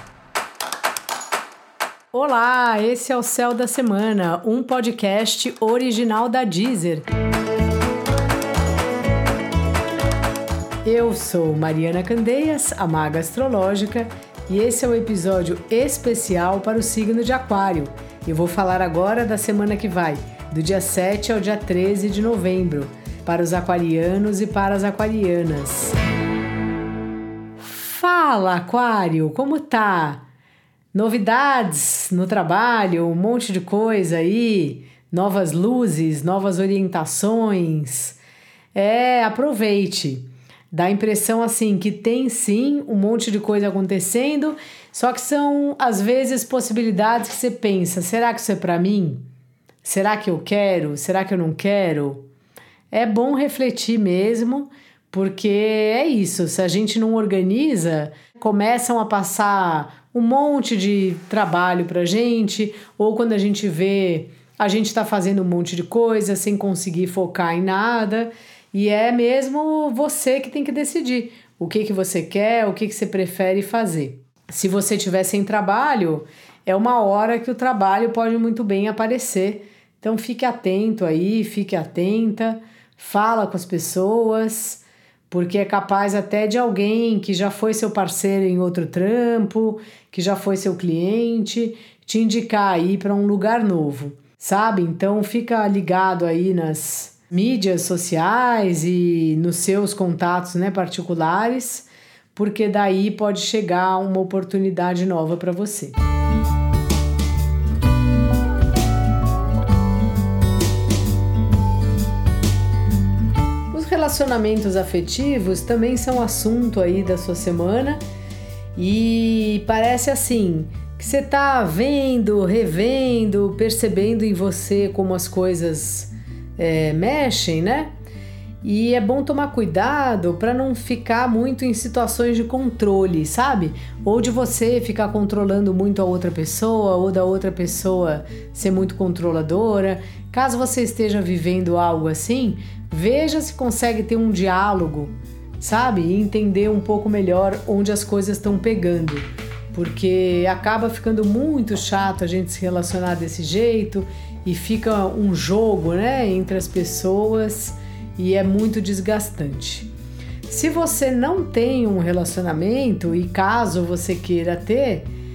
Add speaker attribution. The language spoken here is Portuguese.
Speaker 1: Olá, esse é o Céu da Semana, um podcast original da Deezer. Eu sou Mariana Candeias, a maga astrológica, e esse é um episódio especial para o signo de Aquário. Eu vou falar agora da semana que vai, do dia 7 ao dia 13 de novembro, para os aquarianos e para as aquarianas. Fala, Aquário, como tá? Novidades no trabalho, um monte de coisa aí, novas luzes, novas orientações. É, aproveite. Dá a impressão assim que tem sim um monte de coisa acontecendo, só que são às vezes possibilidades que você pensa: será que isso é para mim? Será que eu quero? Será que eu não quero? É bom refletir mesmo, porque é isso, se a gente não organiza, começam a passar um monte de trabalho pra gente, ou quando a gente vê, a gente está fazendo um monte de coisa sem conseguir focar em nada. E é mesmo você que tem que decidir o que, que você quer, o que, que você prefere fazer. Se você estiver sem trabalho, é uma hora que o trabalho pode muito bem aparecer. Então fique atento aí, fique atenta, fala com as pessoas, porque é capaz até de alguém que já foi seu parceiro em outro trampo, que já foi seu cliente, te indicar aí para um lugar novo, sabe? Então fica ligado aí nas mídias sociais e nos seus contatos né, particulares, porque daí pode chegar uma oportunidade nova para você. Relacionamentos afetivos também são assunto aí da sua semana e parece assim que você está vendo, revendo, percebendo em você como as coisas é, mexem, né? E é bom tomar cuidado para não ficar muito em situações de controle, sabe? Ou de você ficar controlando muito a outra pessoa, ou da outra pessoa ser muito controladora. Caso você esteja vivendo algo assim, veja se consegue ter um diálogo, sabe? E entender um pouco melhor onde as coisas estão pegando. Porque acaba ficando muito chato a gente se relacionar desse jeito e fica um jogo né, entre as pessoas e é muito desgastante. Se você não tem um relacionamento e caso você queira ter,